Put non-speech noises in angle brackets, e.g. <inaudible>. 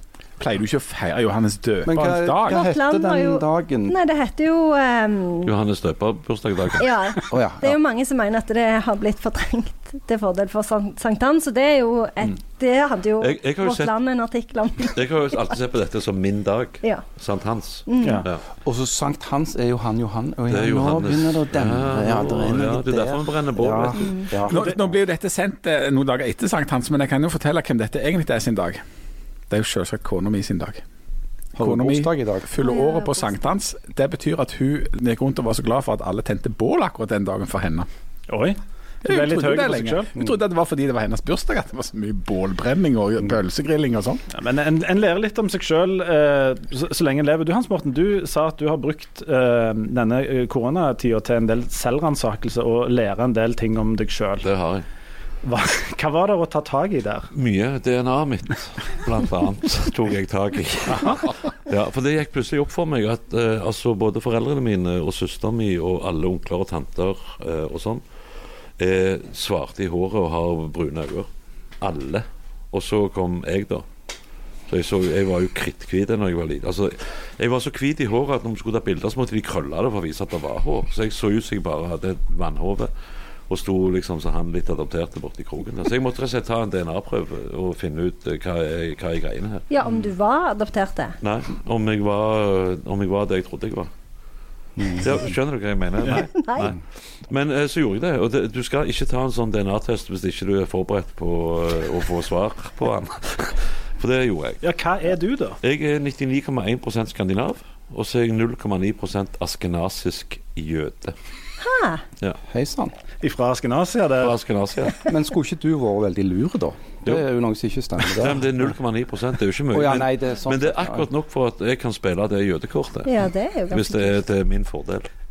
Pleier du ikke å feire Johannes Men hva, døperens dag? hva Vårt heter land har den jo- dagen? Nei, det heter jo ehm, Johannes døper-bursdagsdagen. Ja. Å ja, Det er ja. jo mange som mener at det har blitt fortrengt til fordel for sank- sankthans, og det er jo et Det hadde jo Mm. Jeg- jeg har jo Vårt sett- Land en artikkel om. <laughs> Jeg har jo alltid sett på dette som min dag. Ja. Sankthans. Mm. Ja. Ja. Og så Sankt Hans er jo han Johan. Og Det er nå Johannes. begynner det å demre. Ja, det er, ja, noe det er derfor vi brenner bål. Ja, vet du. ja. Nå, nå blir jo dette sendt eh, noen dager etter sankthans, men jeg kan jo fortelle hvem dette egentlig er sin dag. Det er jo selvsagt kona mi sin dag. Har du Kona mi bursdag i dag? fyller Å, ja, året på bursdag. sankthans. Det betyr at hun gikk rundt og var så glad for at alle tente bål akkurat den dagen for henne. Oi. Det er Hun litt høy trodde, det på seg lenge. selv. hun trodde at det var fordi det var hennes bursdag at det var så mye bålbrenning og pølsegrilling og sånn. Ja, men en, en lærer litt om seg sjøl så, så lenge en lever. Du Hans Morten, du sa at du har brukt eh, denne eh, koronatida til en del selvransakelse og lære en del ting om deg sjøl. Det har jeg. Hva, hva var det å ta tak i der? Mye DNA-et mitt, blant annet, tok jeg tak i. Ja, for det gikk plutselig opp for meg at eh, altså både foreldrene mine og søsteren min og alle onkler og tanter eh, og sånn er svarte i håret og har brune øyne. Alle. Og så kom jeg, da. Så jeg, så, jeg var jo kritthvit da jeg var liten. Altså, jeg var så hvit i håret at når vi skulle ta bilder, så måtte de krølle det for å vise at det var hår. Så jeg så ut som jeg bare hadde et vannhode. Og sto liksom så han litt adopterte borti kroken. Så jeg måtte rett og slett ta en DNA-prøve og finne ut eh, hva er, hva er greiene her. Ja, om du var adoptert det. Nei, om jeg var, eh, om jeg var det jeg trodde jeg var. Ja, skjønner du hva jeg mener? Nei. Nei. Men eh, så gjorde jeg det. Og det, du skal ikke ta en sånn DNA-test hvis ikke du er forberedt på eh, å få svar på den. <laughs> For det gjorde jeg. Ja, hva er du, da? Jeg er 99,1 skandinav, og så er jeg 0,9 askenasisk jøde. Hei sann. Ifra Askenasia? Det, Fra Askenasia. Men skulle ikke du vært veldig lur, da? Det er jo noe som ikke stemmer Nei, der. men Det er 0,9 det er jo ikke mye. Å ja, men- nei, det er sånn. Men det er akkurat nok for at jeg kan spille det jødekortet. Ja, det er jo Hvis ganske det er kult. til min fordel.